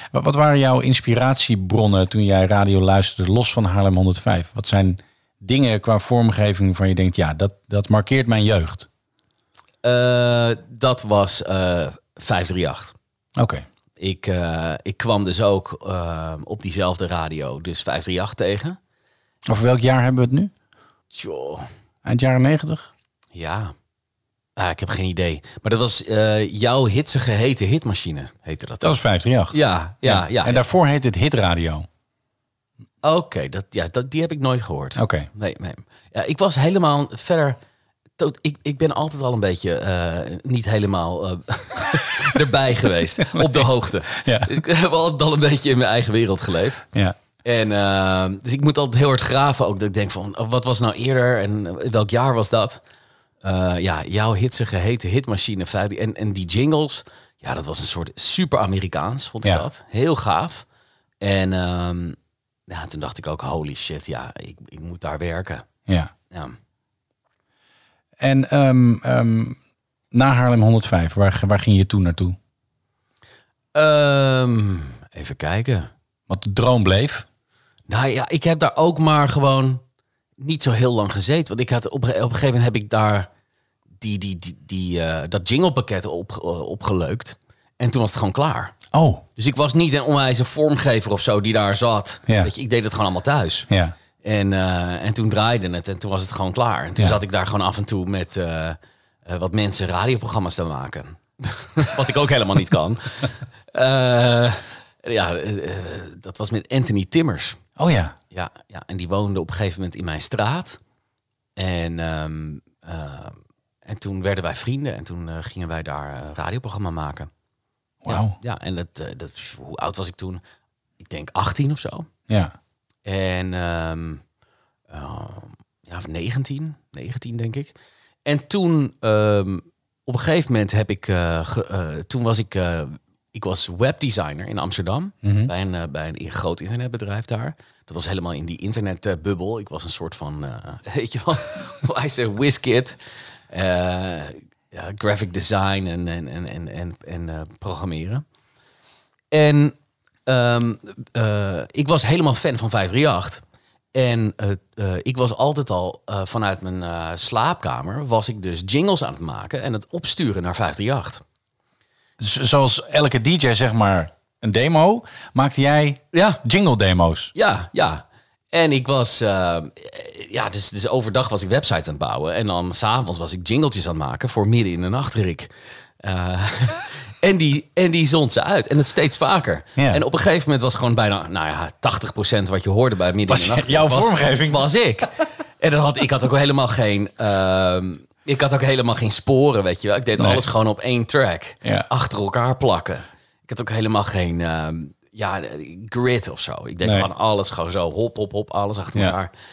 Wat, wat waren jouw inspiratiebronnen toen jij radio luisterde, los van Haarlem 105? Wat zijn dingen qua vormgeving waarvan je denkt, ja, dat, dat markeert mijn jeugd? Eh, dat was eh 538. Oké. Ik, eh, ik kwam dus ook eh, op diezelfde radio, dus 538 tegen. Over welk jaar hebben we het nu? Tjoh, Eind jaren 90? ja. Ah, ik heb geen idee. Maar dat was eh, jouw hitsige hete hitmachine, heette dat. Dat was 538. Ja, ja, ja. En daarvoor heette het hitradio. Oké, dat, ja, dat, die heb ik nooit gehoord. Oké. Nee, nee. Ja, ik was helemaal verder... to- Ik, ik ben altijd al een beetje eh, niet helemaal eh, erbij geweest. Op de hoogte. Ja. Ik heb altijd al een beetje in mijn eigen wereld geleefd. Ja. En eh, dus ik moet altijd heel hard graven ook. Dat ik denk van, oh, wat was nou eerder en welk jaar was dat? Ja, jouw hitsige hete hitmachine 15. En, en die jingles, ja, dat was een soort super Amerikaans, vond ik Ja. dat. Heel gaaf. En ehm, ja, toen dacht ik ook, holy shit, ja, ik, ik moet daar werken. Ja. Ja. En ehm, ehm, na Haarlem 105, waar, waar ging je toen naartoe? Ehm, even kijken. Want de droom bleef. Nou ja, ik heb daar ook maar gewoon niet zo heel lang gezeten. Want ik had op, een- op een gegeven moment heb ik daar die, die, die, die, eh, dat jinglepakket op, eh, opgeleukt. En toen was het gewoon klaar. Oh, Dus ik was niet een onwijze vormgever of zo die daar zat. Ja. Weet je, ik deed het gewoon allemaal thuis. ja. En, eh, en toen draaide het en toen was het gewoon klaar. En toen Ja. zat ik daar gewoon af en toe met eh, eh, wat mensen radioprogramma's te maken. wat ik ook helemaal niet kan. Ja, dat was met Anthony Timmers. Oh ja. Ja, ja, en die woonde op een gegeven moment in mijn straat. En, ehm, eh, en toen werden wij vrienden en toen gingen wij daar een radioprogramma maken. Ja, ja en dat, eh, dat, hoe oud was ik toen? Ik denk 18 of zo. Ja. En ehm, eh, ja, of 19, 19 denk ik. En toen, ehm, op een gegeven moment heb ik, eh, ge- toen was ik, ik was webdesigner in Amsterdam bij, een, bij een groot internetbedrijf daar. Dat was helemaal in die internetbubbel. Ik was een soort van, weet je wel, hij zei, whiskit. Ja, graphic design en, en, en, en, en, en eh, programmeren. En ehm, eh, ik was helemaal fan van 538. En eh, ik was altijd al vanuit mijn slaapkamer... was ik dus jingles aan het maken en het opsturen naar 538. Z- zoals elke DJ zeg maar een demo, maakte jij Ja, jingle demo's. ja, ja. En ik was... eh, ja, dus, dus overdag was ik websites aan het bouwen. En dan s'avonds was ik jingletjes aan het maken voor midden in de nacht, Rick. Eh, en, die, en die zond ze uit. En het steeds vaker. Ja. En op een gegeven moment was gewoon bijna, nou ja, 80% wat je hoorde bij midden Was in de nacht. jouw was, vormgeving? Was ik. En dan had, ik had ook helemaal geen... ehm, ik had ook helemaal geen sporen, weet je wel. Ik deed Nee. alles gewoon op één track. Ja. Achter elkaar plakken. Ik had ook helemaal geen ehm, ja, grid of zo. Ik deed Nee. gewoon alles gewoon zo. Hop, hop, hop. Alles achter Ja. elkaar.